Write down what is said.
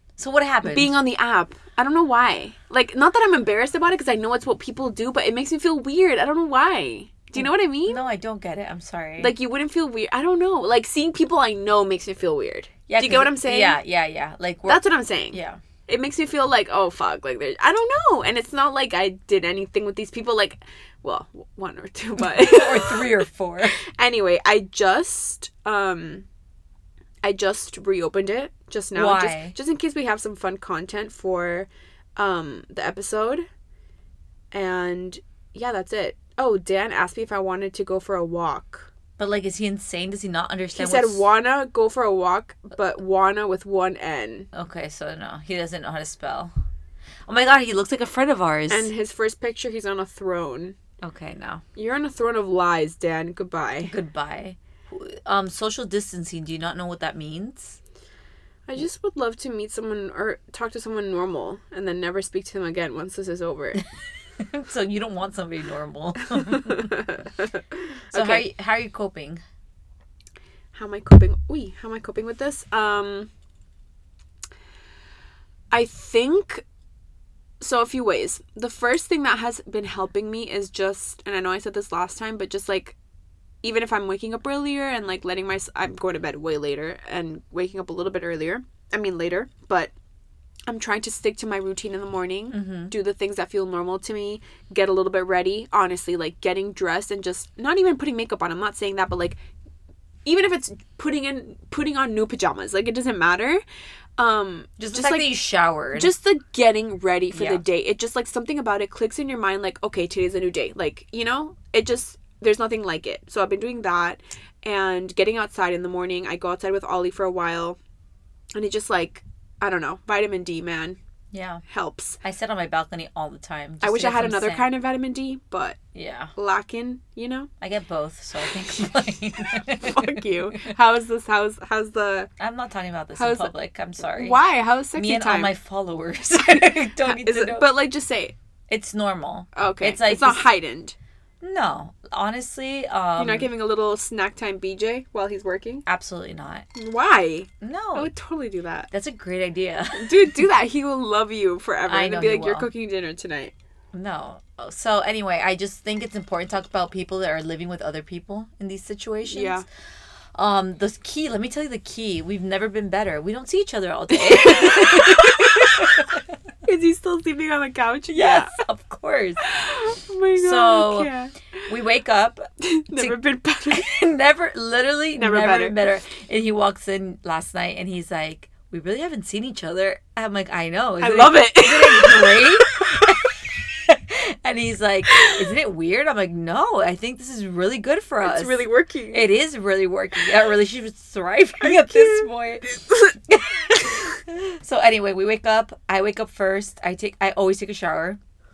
so what happened? being on the app. I don't know why. Like, not that I'm embarrassed about it because I know it's what people do, but it makes me feel weird. I don't know why. Do you know what I mean? no, I don't get it. I'm sorry. Like, you wouldn't feel weird. I don't know. Like, seeing people I know makes me feel weird. Yeah, do you 'cause- get what I'm saying? Yeah, yeah, yeah. Like we're, That's what I'm saying. yeah. it makes me feel like oh fuck like there's i don't know and it's not like i did anything with these people like well w- one or two but Or three or four. anyway i just um i just reopened it just now Why? Just, just in case we have some fun content for um the episode and yeah, that's it. Oh, Dan asked me if I wanted to go for a walk. But like, is he insane? Does he not He understand? said, what's- "Wanna go for a walk," but "wanna" with one n. Okay, so no, he doesn't know how to spell. Oh my god, he looks like a friend of ours. And his first picture, he's on a throne. okay, no. You're on a throne of lies, Dan. Goodbye. Goodbye. Um, social distancing. Do you not know what that means? I just would love to meet someone or talk to someone normal, and then never speak to them again once this is over. so you don't want somebody normal. so how are you, how are you coping? how am I coping? Wee, how am I coping with this? Um, I think so. A few ways. The first thing that has been helping me is just, and I know I said this last time, but just like, even if I'm waking up earlier and like letting my, I'm going to bed way later and waking up a little bit earlier. I mean later, but I'm trying to stick to my routine in the morning, do the things that feel normal to me, get a little bit ready. Honestly, like getting dressed and just not even putting makeup on. I'm not saying that, but like even if it's putting in putting on new pajamas, like it doesn't matter. Um Just, just, the fact like that you showered. just the getting ready for Yeah. the day. It just like something about it clicks in your mind like, okay, today's a new day. Like, you know, it just there's nothing like it. So I've been doing that and getting outside in the morning. I go outside with Ollie for a while and it just like I don't know, vitamin D, man, yeah. helps. I sit on my balcony all the time. just I to wish I get had some another sun. kind of vitamin D, but Yeah, lacking, you know? I get both, so I can complain. Fuck you. How's this how's how's the I'm not talking about this How's- in public. I'm sorry. why? How's sexy Me and time? all my followers don't need Is to it, know. but like just say it's normal. okay. It's like it's not this- heightened. No, honestly, um, You're not giving a little snack time BJ while he's working. absolutely not. Why? I No, would totally do that. that's a great idea. Dude, do that. He will love you forever. I and know be he like, you're will. cooking dinner tonight. no. Oh, So anyway, I just think it's important to talk about people that are living with other people in these situations. Yeah. Um, the key. Let me tell you the key. We've never been better. We don't see each other all day. Is he still sleeping on the couch? yes, of course. Yeah. Oh my god. So- I can't. We wake up. never been better. never literally Never never, better. better. And he walks in last night and he's like, We really haven't seen each other. I'm like, I know. I isn't love it. great? and he's like, Isn't it weird? I'm like, No, I think this is really good for us. it's really working. It is really working. Our relationship is thriving at this point. so anyway, we wake up. I wake up first. I take. I always take a shower.